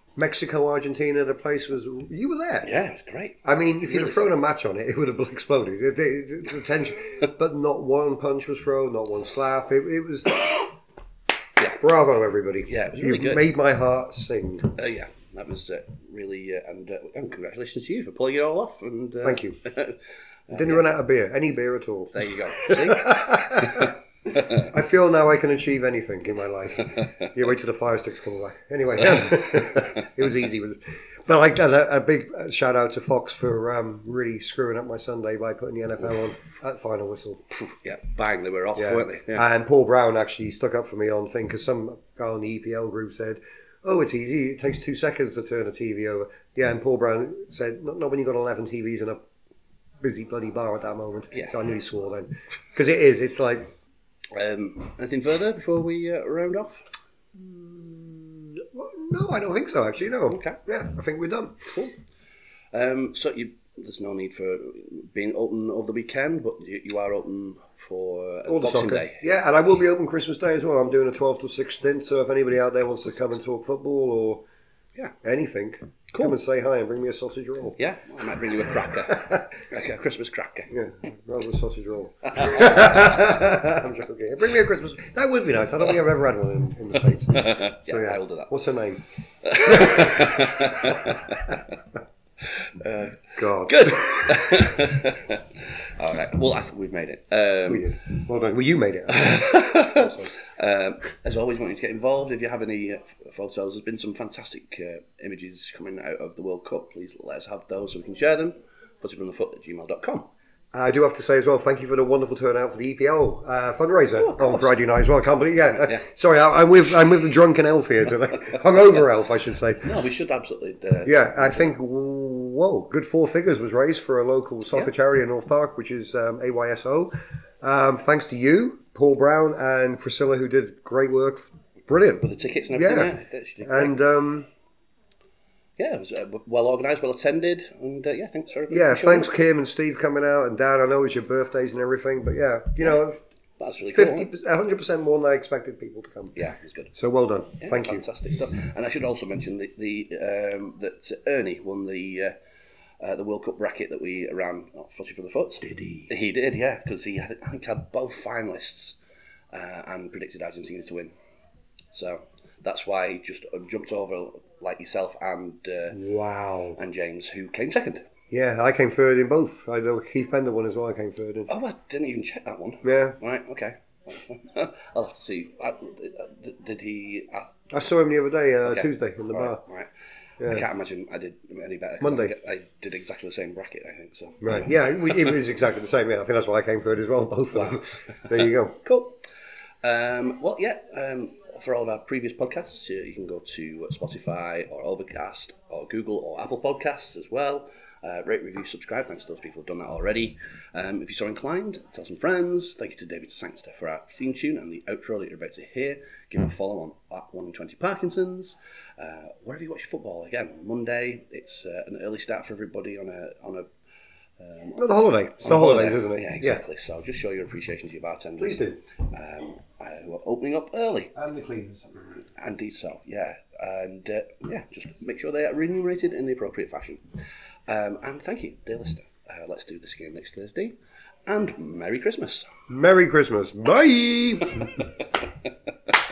Mexico, Argentina, the place was. You were there. Yeah, it's great. I mean, if you'd have thrown a match on it, it would have exploded. It- it- it- the tension, but not one punch was thrown, not one slap. It, it was. Bravo, everybody! Yeah, it was you've really good. made my heart sing. Uh, yeah, that was uh, really, uh, and, uh, and congratulations to you for pulling it all off. And uh, Thank you. Didn't run out of beer, any beer at all. There you go. See? I feel now I can achieve anything in my life. you wait till the fire sticks come away. Anyway, it was easy. It was- But like and a, a big shout out to Fox for um, really screwing up my Sunday by putting the NFL on at final whistle. yeah, bang, they were off, Yeah. weren't they? Yeah. And Paul Brown actually stuck up for me on thing because some guy on the EPL group said, "Oh, it's easy. It takes two seconds to turn a TV over." Yeah, and Paul Brown said, "Not, not when you've got eleven TVs in a busy bloody bar at that moment." Yeah. So I nearly swore then because it is. It's like Um, anything further before we uh, round off? well, no, I don't think so. Actually, no. Okay. Yeah, I think we're done. Um, so you, there's no need for being open over the weekend, but you, you are open for uh, All the Boxing soccer. Day. Yeah, and I will be open Christmas Day as well. I'm doing a twelve to six stint. So if anybody out there wants to come and talk football or Yeah. anything, come and say hi and bring me a sausage roll. Yeah, I might bring you a cracker, like a Christmas cracker. Yeah, rather than sausage roll. I'm joking. Bring me a Christmas. That would be nice. I don't think I've ever had one in, in the States. so, I will do that. What's her name? Uh, God. Good. All right. Well, I think we've made it. Um, Well done. Well, you made it. um, as always, want you to get involved. If you have any uh, f- photos, there's been some fantastic uh, images coming out of the World Cup. Please let us have those so we can share them. Put it on the foot at gmail.com. I do have to say as well, thank you for the wonderful turnout for the EPL uh, fundraiser on Friday night as well. I can't believe, yeah. Sorry, I, I'm with I'm with the drunken elf here today. Hungover elf, I should say. No, we should absolutely. Uh, Yeah, I think whoa, good four figures was raised for a local soccer charity in North Park, which is um, AYSO. Um, thanks to you, Paul Brown and Priscilla, who did great work. Brilliant. The tickets and everything. Yeah. Yeah. that should be great. And um, yeah, it was uh, well organised, well attended, and uh, yeah, thanks for everybody. yeah, for showing thanks Kim and Steve coming out and Dan. I know it's your birthdays and everything, but yeah, you know, if That's really cool. 50, 100% more than I expected people to come. Yeah, it's good. So well done. Yeah, Thank you. Fantastic stuff. And I should also mention the, the um, that Ernie won the. Uh, uh, the World Cup bracket that we ran not footy for the foot. Did he? He did, yeah, because he had, I think had both finalists uh, and predicted Argentina to win. So that's why he just jumped over like yourself and uh, Wow. and James, who came second. Yeah, I came third in both. I know Keith Bender one as well. I came third in. Oh, I didn't even check that one. Yeah, Right, okay. I'll have to see. Uh, d- Did he? Uh, I saw him the other day, uh, yeah. Tuesday, in the All right, bar. all right. I can't imagine I did any better. 'cause Monday. I, I did exactly the same bracket, I think. So Right. Yeah, it was- it was exactly the same. Yeah, I think that's why I came third as well. Both of them. There you go. Cool. Um, well, yeah. Um, for all of our previous podcasts, uh, you, you can go to Spotify or Overcast or Google or Apple Podcasts as well. Uh, rate, review, subscribe. Thanks to those people who've done that already. Um, if you're so inclined, tell some friends. Thank you to David Sangster for our theme tune and the outro that you're about to hear. Give him a follow on at 1 in 20 Parkinson's. Uh, wherever you watch your football, again, Monday. It's uh, an early start for everybody on a on a Not the holiday. It's the holidays, isn't it? Yeah, exactly. So just show your appreciation to your bartenders. Please do. Um, uh, who are opening up early. And the cleaners. Indeed, so yeah, and uh, yeah, just make sure they are remunerated in the appropriate fashion. Um, and thank you, dear listener. Uh, let's do this again next Thursday, and Merry Christmas. Merry Christmas. Bye.